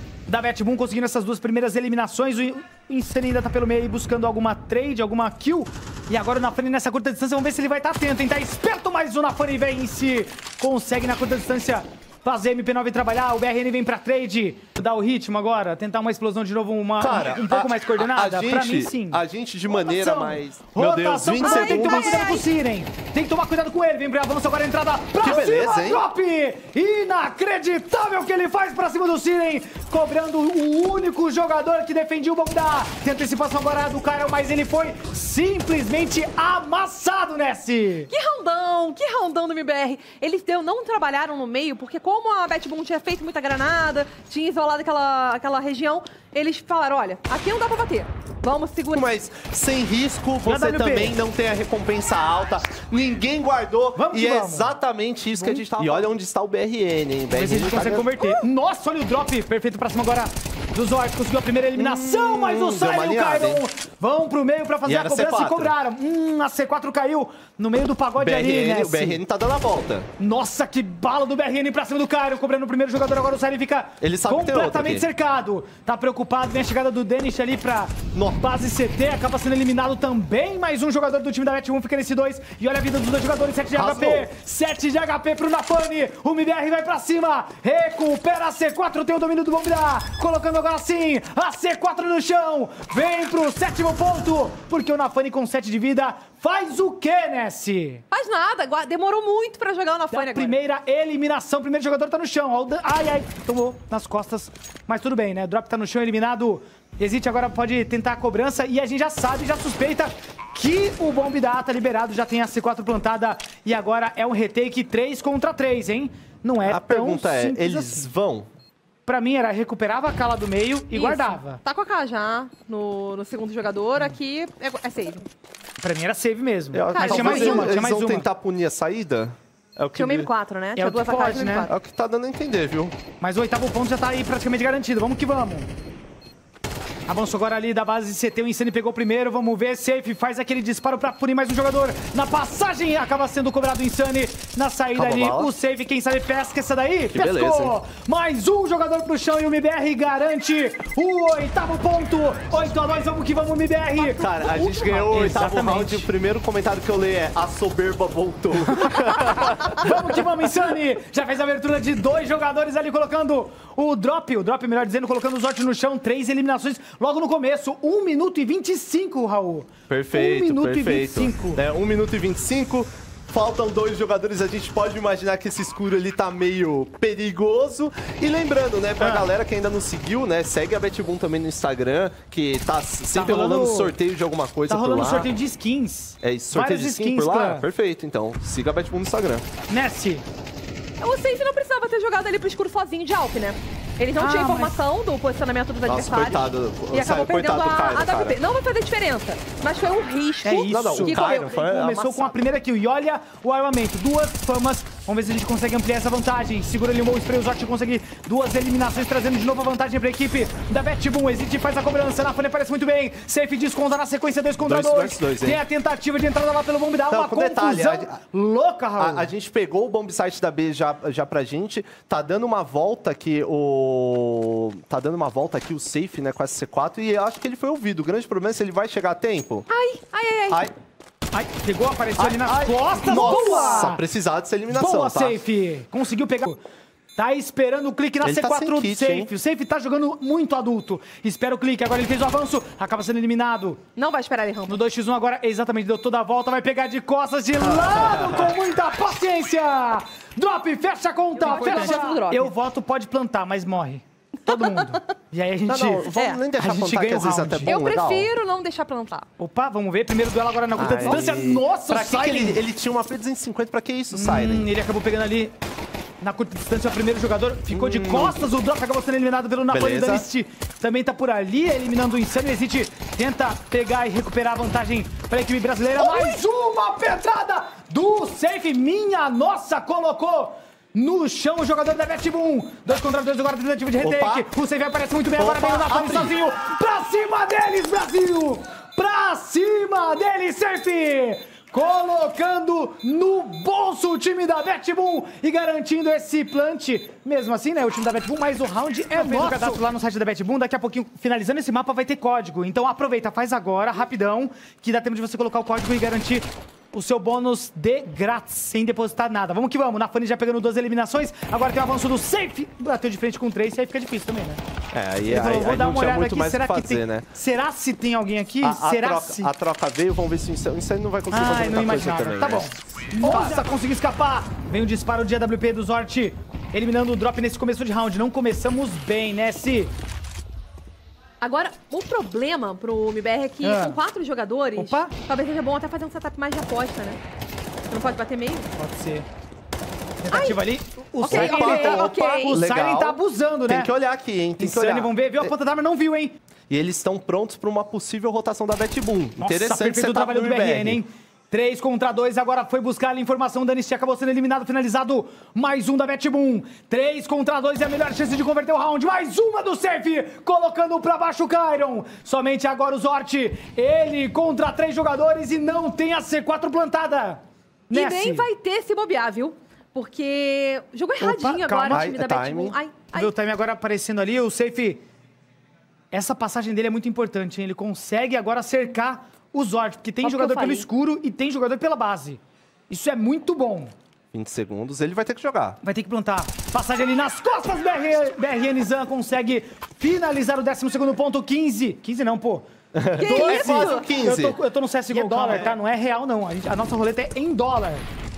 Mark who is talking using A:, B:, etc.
A: da Betboom, conseguindo essas duas primeiras eliminações. O Insane ainda tá pelo meio aí buscando alguma trade, alguma kill. E agora o Nafani nessa curta distância, vamos ver se ele vai estar atento, hein? Tá esperto, mas o Nafani vence. Consegue na curta distância fazer MP9 trabalhar. O BRN vem pra trade. Dar o ritmo agora, tentar uma explosão de novo, uma,
B: Cara,
A: um pouco
B: a-
A: mais coordenada.
B: A, a
A: pra
B: gente,
A: mim, sim.
B: A gente de maneira
A: Rotação.
B: mais. Meu Deus,
A: Rotação
B: 20
A: pra ele, Tem que tomar
B: segundos.
A: cuidado com o Siren. Tem que tomar cuidado com ele. Vem pro avanço agora a entrada pra
B: Que beleza,
A: cima.
B: hein?
A: Drop. Inacreditável que ele faz pra cima do Siren. Cobrando o único jogador que defendia o Bogdá. Tem antecipação agora do Caio, mas ele foi simplesmente amassado, Nessie.
C: Que roundão, que roundão do MBR. Eles deu, não trabalharam no meio, porque como a Betboom tinha feito muita granada, tinha isolado aquela, aquela região, eles falaram, olha, aqui não dá pra bater. Vamos segurar.
B: Mas sem risco, você também não tem a recompensa alta. Ninguém guardou.
A: Vamos
B: e é
A: vamos.
B: exatamente isso que a gente tava E olha onde está o BRN, hein?
A: Vamos ver se a gente
B: tá
A: consegue
B: ganhando-
A: converter. Nossa, olha o drop perfeito pra cima agora do Zort. Conseguiu a primeira eliminação,
B: Hum,
A: mas o Sai e o Kyron vão pro meio pra fazer
B: E
A: a cobrança e
B: C4.
A: cobraram. Hum, a C4 caiu no meio do pagode ali,
B: BRN,
A: né?
B: o BRN tá dando a volta.
A: Nossa, que bala do BRN pra cima do Kyron, cobrando o primeiro jogador. Agora o Sai fica completamente cercado. Tá preocupado, vem a chegada do Danish ali pra
B: No.
A: base CT. Acaba sendo eliminado também. Mais um jogador do time da Bet1 fica nesse dois. E olha a vida dos dois jogadores, 7 de
B: Rasgou.
A: HP. 7 de HP pro Napani. O MBR vai pra cima. Recupera a C4, tem o domínio do. Colocando colocando agora sim a C4 no chão. Vem pro sétimo ponto, porque o Nafani com 7 de vida faz o quê, Nessie?
C: Faz nada, demorou muito pra jogar o
A: Da
C: Nafone agora.
A: primeira eliminação, o primeiro jogador tá no chão. O Ai, ai, tomou nas costas. Mas tudo bem, né? Drop tá no chão, eliminado. Existe agora pode tentar a cobrança e a gente já sabe, já suspeita que o Bomb da A tá liberado, já tem a C4 plantada e agora é um retake 3 contra 3, hein? Não é
B: A
A: tão
B: pergunta é, eles
A: assim.
B: vão?
A: Pra mim era recuperava a cala do meio e
C: Isso.
A: guardava.
C: Tá com a K já no, no segundo jogador, aqui é, é save.
A: Pra mim era save mesmo.
B: Eu-
C: Cara,
A: Mas tinha mais uma,
B: eles
A: tinha mais
B: vão
A: uma.
B: tentar punir a saída? É o que,
C: Tinha o M4, né?
A: É
C: Tinha duas
A: né?
C: M4.
B: é o que tá dando a entender, viu?
A: Mas o oitavo ponto já tá aí praticamente garantido. Vamos que vamos. Avançou agora ali da base de CT, o Insane pegou o primeiro, vamos ver, Safe faz aquele disparo pra punir mais um jogador. Na passagem acaba sendo cobrado o Insane, na saída
B: Calma,
A: ali
B: bala.
A: o Safe, quem sabe pesca essa daí,
B: Que
A: pescou.
B: beleza,
A: mais um jogador pro chão e o MBR garante o oitavo ponto. 8 a 2 vamos que vamos MBR.
B: Cara, a gente ganhou o oitavo
A: Exatamente.
B: round. O primeiro comentário que eu leio é a soberba voltou.
A: Vamos que vamos, Insane! Já fez a abertura de dois jogadores ali colocando o drop, o drop, melhor dizendo, colocando os Zorte no chão, três eliminações logo no começo. 1 minuto e 25, Raul.
B: Perfeito,
A: 1 minuto
B: perfeito.
A: e 25.
B: É, 1 minuto e 25. Faltam dois jogadores, a gente pode imaginar que esse escuro ali tá meio perigoso. E lembrando, né, pra
A: Ah.
B: galera que ainda não seguiu, né, segue a Betboom também no Instagram, que tá sempre
A: rolando-
B: rolando sorteio de alguma coisa
A: Tá
B: por
A: rolando
B: lá.
A: sorteio de skins.
B: É isso, sorteio
A: Várias
B: de skin por lá?
A: clã.
B: Perfeito, então. Siga a Betboom no Instagram.
A: Nessie.
C: O Safe não precisava ter jogado ali pro escuro sozinho de Alp, né? Ele não
A: Ah,
C: tinha
A: mas-
C: informação do posicionamento dos
B: Nossa,
C: adversários.
B: coitado.
C: E acabou
B: Sabe,
C: perdendo a,
B: Caio,
C: a WP.
B: cara.
C: Não vai fazer diferença, mas foi um risco
A: É isso.
B: Não, não, o
C: que
B: Caio
C: correu.
B: foi
A: Começou
B: amassado.
A: com a primeira kill. E olha o armamento. Duas famas. Vamos ver se a gente consegue ampliar essa vantagem. Segura ali o Mo Spray. O Zort consegue duas eliminações, trazendo de novo a vantagem pra equipe da Betboom. Exit faz a cobrança. Na folha parece muito bem. Safe desconta na sequência 2 contra
B: Dois
A: 2.
B: versus dois, hein?
A: Tem a tentativa de entrada lá pelo bomb. Dá
B: Não,
A: uma confusão
B: detalhe, a-
A: louca, Raul.
B: A, a gente pegou o bomb site da B já, já pra gente. Tá dando uma volta aqui o. Tá dando uma volta aqui o safe, né, com essa C4. E eu acho que ele foi ouvido. O grande problema é se ele vai chegar a tempo.
C: Ai, ai, ai, ai.
B: Ai,
A: Ai, pegou, apareceu ali nas
B: ai,
A: costas.
B: Nossa,
A: Boa!
B: precisava dessa eliminação,
A: Boa,
B: tá?
A: Safe. Conseguiu pegar. Tá esperando o clique na
B: Ele tá
A: C4
B: sem
A: do
B: kit,
A: Safe.
B: hein?
A: O Safe tá jogando muito adulto. Espera o clique. Agora ele fez o avanço. Acaba sendo eliminado.
C: Não vai esperar ele rampa.
A: No 2x1 agora, exatamente, deu toda a volta. Vai pegar de costas de lado com muita paciência. Drop, fecha a conta, fecha. Eu voto, pode plantar, mas morre. Todo mundo. E aí a gente...
B: Não, não, vamos
C: É.
B: nem
A: A
B: deixar
A: gente
B: contar que
A: ganha o round.
B: até bom,
C: Eu
B: legal.
C: prefiro não deixar plantar.
A: Opa, vamos ver. Primeiro duelo agora na curta
B: Ai.
A: distância. Nossa,
B: Pra
A: o
B: que que ele, ele tinha uma P250, pra que isso, Siren?
A: Hum, ele acabou pegando ali na curta distância o primeiro jogador. Ficou de costas, o Drop acabou sendo eliminado pelo Napoli. Danist. Também tá por ali, eliminando o Insano. Exit tenta pegar e recuperar a vantagem para a equipe brasileira. Mais uma pedrada do Safe. Minha nossa, colocou no chão o jogador da Betboom. Dois contra dois agora, tentativa de retake.
B: Opa.
A: O Safe aparece muito bem, agora
B: Opa,
A: vem o Napoli
B: abre.
A: sozinho. Pra cima deles, Brasil! Pra cima deles, Safe! Colocando no bolso o time da Betboom e garantindo esse plant. Mesmo assim, né? O time da Betboom, mas o round é
B: o
A: nosso.
B: cadastro
A: lá no site da Betboom. Daqui a pouquinho, finalizando esse mapa, vai ter código. Então aproveita, faz agora, rapidão, que dá tempo de você colocar o código e garantir o seu bônus de grátis, sem depositar nada. Vamos que vamos. Na Fanny já pegando duas eliminações. Agora tem o avanço do Safe. Bateu de frente com três, e aí fica difícil também, né?
B: É, aí,
A: Ele falou,
B: aí,
A: vou
B: aí
A: dar uma olhada aqui. Será
B: que
A: que
B: fazer,
A: tem...
B: né?
A: Será se tem alguém aqui?
B: A, a
A: Será
B: troca,
A: se...
B: a troca veio, vamos ver se o Insane, não vai conseguir
A: Ai,
B: fazer
A: não imaginava.
B: também.
A: Tá
B: né?
A: bom. Nossa, conseguiu escapar. Vem o disparo de AWP do Zort. Eliminando o drop nesse começo de round. Não começamos bem, né, Si?
C: Agora, o problema pro MBR é que
A: Ah.
C: com quatro jogadores,
A: Opa.
C: talvez seja bom até fazer um setup mais de aposta, né? Você não pode bater meio?
A: Pode ser. Tentativa ali. O
C: Ok,
A: Siren,
C: ok,
A: ele tá,
C: ok.
A: o. Siren tá abusando, né?
B: Tem que olhar aqui, hein? Tem que olhar.
A: vamos ver. Viu a ponta da arma? Não viu, hein?
B: E eles estão prontos para uma possível rotação da Betboom.
A: Nossa,
B: Interessante
A: o
B: setup
A: trabalho do
B: do
A: BRN, hein? 3 contra 2, agora foi buscar a informação. Danisti acabou sendo eliminado, finalizado. Mais um da Betboom. 3 contra 2 é a melhor chance de converter o round. Mais uma do Safe, colocando pra baixo o Kyron. Somente agora o Zort. Ele contra três jogadores e não tem a C4 plantada.
C: E
A: Nessie.
C: nem vai ter se bobear, viu? Porque jogou erradinho
A: calma.
C: agora o time
B: Ai,
C: da. Betboom. Ai, ai.
A: Vê o time agora aparecendo ali, o Safe. Essa passagem dele é muito importante, hein? Ele consegue agora cercar o Zort, porque tem
C: Só
A: jogador pelo escuro e tem jogador pela base. Isso é muito bom.
B: 20 segundos, ele vai ter que jogar.
A: Vai ter que plantar. Passagem ali nas costas. BR, BRN Zan consegue finalizar o 12 ponto. 15. 15 não, pô.
C: Que
B: É
C: isso?
B: quase o 15.
A: Eu tô, eu tô no CSGO
C: Pô,
A: dólar, tá? Não é real, não. A, gente- a nossa roleta é em dólar.